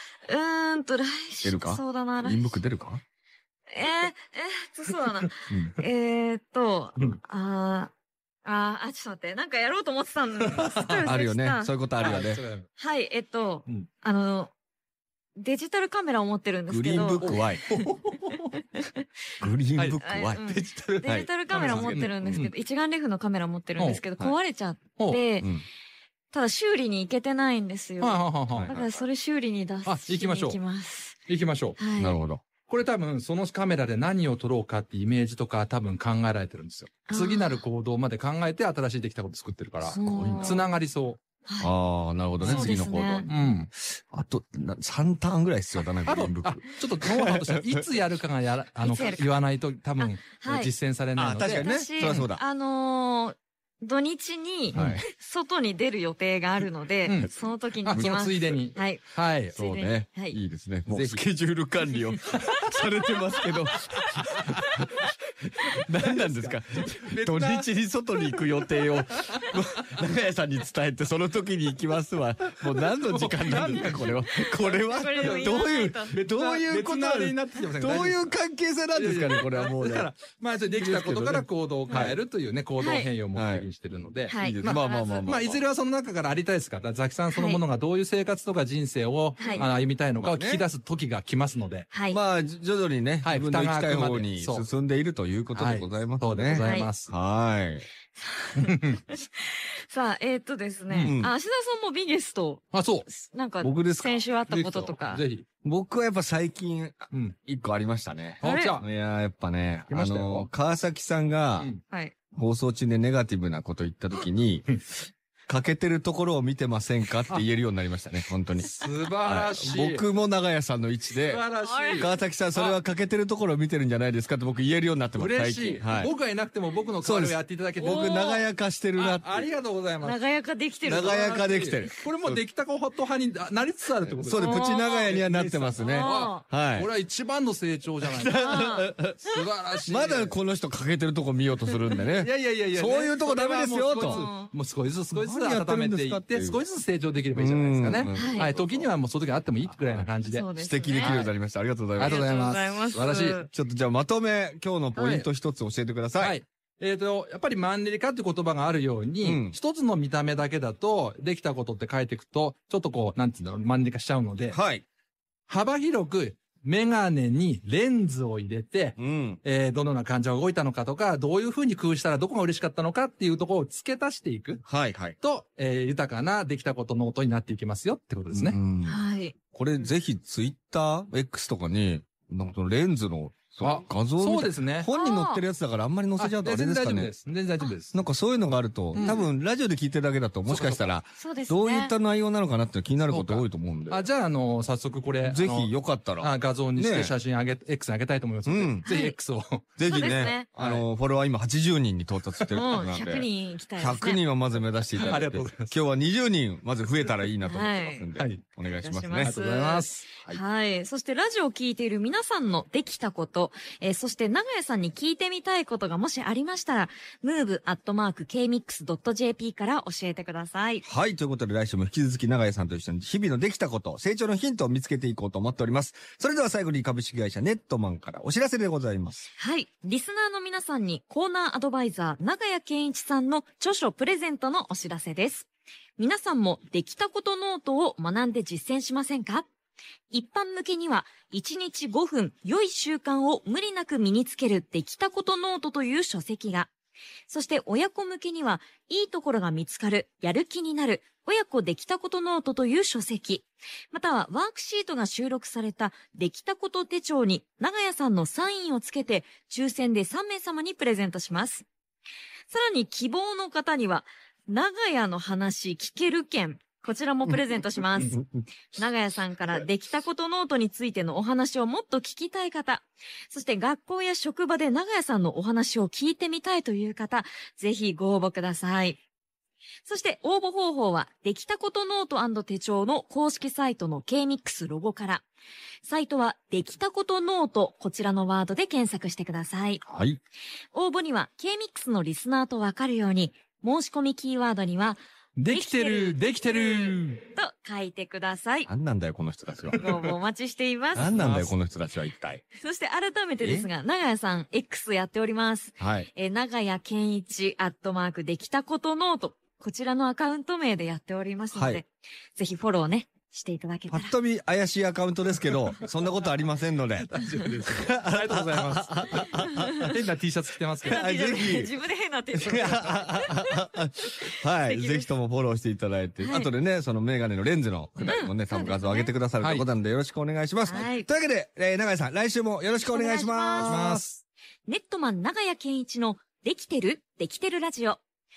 うーんと、来週。出るかそうだな、グ来リーン週ブック出るかえー、えーっと、そうだな。 うんえーっとうん、あー。あーあ、ちょっと待って。なんかやろうと思ってたんだけど。すっかり忘れてた あるよね。そういうことあるよね。ねはい、えっと、うんあの、デジタルカメラを持ってるんでグすリけーど、ンブック Y。グリーンブックは Y いうん。デジタルデジタルカメラを持ってるんですけど、一眼レフのカメラを持ってるんですけど、うん壊れちゃっほうはいて、うんただ修理に行けてないんですよ。はいはいだはからそれ修理に出す。あ行きましょう行きます。い行きましょうはい。なるほど。これ多分そのカメラで何を撮ろうかってイメージとか多分考えられてるんですよあー次なる行動まで考えて新しいできたこと作ってるからそうこういうつながりそはああ、なるほどね。そうで次すのね行動うに。うんあと、な3ターンぐらい必要だな、グあリとーンブッあク。ちょっとノウハウとして いつやるかがやらあのいつやるか言わないと多分い。はい。実践されないのであ確かにね私そりゃそうだあのー土日にはい外に出る予定があるので、うんその時に あ行きそのますつ。いでにはい。はいそうね。はいいいですね。もうぜひスケジュール管理を されてますけど。 何なんですか土日に外に行く予定を、もう 長屋さんに伝えて、その時に行きますわ。もう何の時間なんですか、これは。これは、これどうを言わないいうと、どういうことな別なあれにんなってきてませんどういう関係性なんですかね、これはもう大丈夫ねだか。ら、まあ、それできたことから行動を変えるというね、行動変容を目的ににしてるので、はいいですまあまあまあまあままあ、いずれはその中からありたいですから、ザキさんそのものがどういう生活とか人生を、はいあの歩みたいのかを聞き出す時が来ますので、はい。まあ、じ徐々にね、はい自分の行きたい方に負担があくまでそう進んでいるということでございますね。そうでございます。はい。さあ、えーっとですね。うんあ、芦田さんもビゲスト、あ、そう。なんか、僕ですか先週あったこととか。ぜひ。僕はやっぱ最近、うん。一個ありましたね。ああ、れじゃいやー、やっぱね、来まあしたよの、川崎さんがうんはい。放送中でネガティブなこと言った時 にうん、欠けてるところを見てませんかって言えるようになりましたね、本当に。 素晴らし。はいい僕も長屋さんの位置で素、晴らしあれい。川崎さん、それは欠けてるところを見てるんじゃないですかって僕言えるようになってます、嬉最しい。近。はい。僕がいなくても僕の代わりをやっていただけて、そうです僕、長屋化してるなってあありがとうございます。長やかできてる長屋化できてる。これもうできた子ホット派にあなりつつあるってことですそうで、ねあープチ長屋にはなってますね。はあこい。れは一番の成長じゃないですか。ああ素晴らしい。まだこの人欠けてるとこ見ようとするんでいね。 やいやいやい や、そういうとこダメですよとそれはもう少しずつ、もう少しずつ少し何やっずつて温るめんですていかっっていて、う少しずつ成長できればいいじゃないですかね。うんはい、時にはもうその時あってもいいくらいな感じで。そあうですね。指摘できるようになりました。ありがとうございりますがとう。ございます。ありがとうござい素晴まらすしい。ちょっとじゃあまとめ、今日のポイント一つ教えてくださ。はいい。えっ、と、やっぱりマンネリ化って言葉があるように、うん一つの見た目だけだと、できたことって書いていくと、ちょっとこう、なんていうんだろう、マンネリ化しちゃうので、はい。幅広く、メガネにレンズを入れて、うん。えーどのような感情が動いたのかとか、どういうふうに工夫したらどこが嬉しかったのかっていうところを付け足していくはい、はい。と、えー豊かなできたことの音になっていきますよってことですね。うんはい。これぜひツイッター X とかに、なんかそのレンズのそうあ画像みたいそうですね。本に載ってるやつだからあんまり載せちゃうとあれです全然大か丈夫ねで。す。全然大丈夫です。なんかそういうのがあると、うん多分ラジオで聞いてるだけだともしかしたら、そうですね。どういった内容なのかなって気になること多いと思うんで。あ、じゃあ、あの、早速これ、ぜあのひよかったら、あ画像にしねえて写真あげ、X にあげたいと思いますので、うんぜはひい X を。ぜひそうですねね、あの、フォロワー今80人に到達してるとこもろうなんで。 100人行きたいですね。 100人はまず目指していただいて。ありがとうござい ます今日は20人、まず増えたらいいなと思ってますんで。はいはいお願いしますお願いねし。ありがとうございます。はいはい。そしてラジオを聞いている皆さんのできたこと、えーそして長屋さんに聞いてみたいことがもしありましたら、move.kmix.jp から教えてください。はい。ということで、来週も引き続き長屋さんと一緒に日々のできたこと、成長のヒントを見つけていこうと思っております。それでは最後に株式会社ネットマンからお知らせでございます。はい。リスナーの皆さんにコーナーアドバイザー、長屋健一さんの著書プレゼントのお知らせです。皆さんもできたことノートを学んで実践しませんか一般向けには、1日5分、良い習慣を無理なく身につけるできたことノートという書籍が。そして親子向けには、いいところが見つかる、やる気になる、親子できたことノートという書籍。またはワークシートが収録されたできたこと手帳に長屋さんのサインをつけて抽選で3名様にプレゼントします。さらに希望の方には長屋の話聞ける券、こちらもプレゼントします。長屋さんからできたことノートについてのお話をもっと聞きたい方、そして学校や職場で長屋さんのお話を聞いてみたいという方、ぜひご応募ください。そして応募方法は、できたことノート手帳の公式サイトの KMIX ロゴから。サイトは、できたことノート、こちらのワードで検索してください。はい。応募には、KMIX のリスナーとわかるように、申し込みキーワードには、できてる、できてる。と書いてください。何なんだよ、この人たちは。ご応募お待ちしています。何なんだよ、この人たちは一体。そして改めてですが、長屋さん X やっております。はい。えー、長屋健一アットマークできたことノート。こちらのアカウント名でやっておりますので、はいぜひフォローね、していただけたぱらっ。と見怪しいアカウントですけど、そんなことありませんので。大丈夫です。ありがとうございます。 変な T シャツ着てますけ ど。あぜ ひ自分で変 な手帳。素はい。敵ですぜひともフォローしていただいて、はい後でね、そのメガネのレンズのくだりもね、多分画像上げてくださるということなんで、よろしくお願いします。はいというわけで、えー、長井さん、来週もよろしくお願いします。お願いしまネットマン長屋健一のできてるできてるラジオ。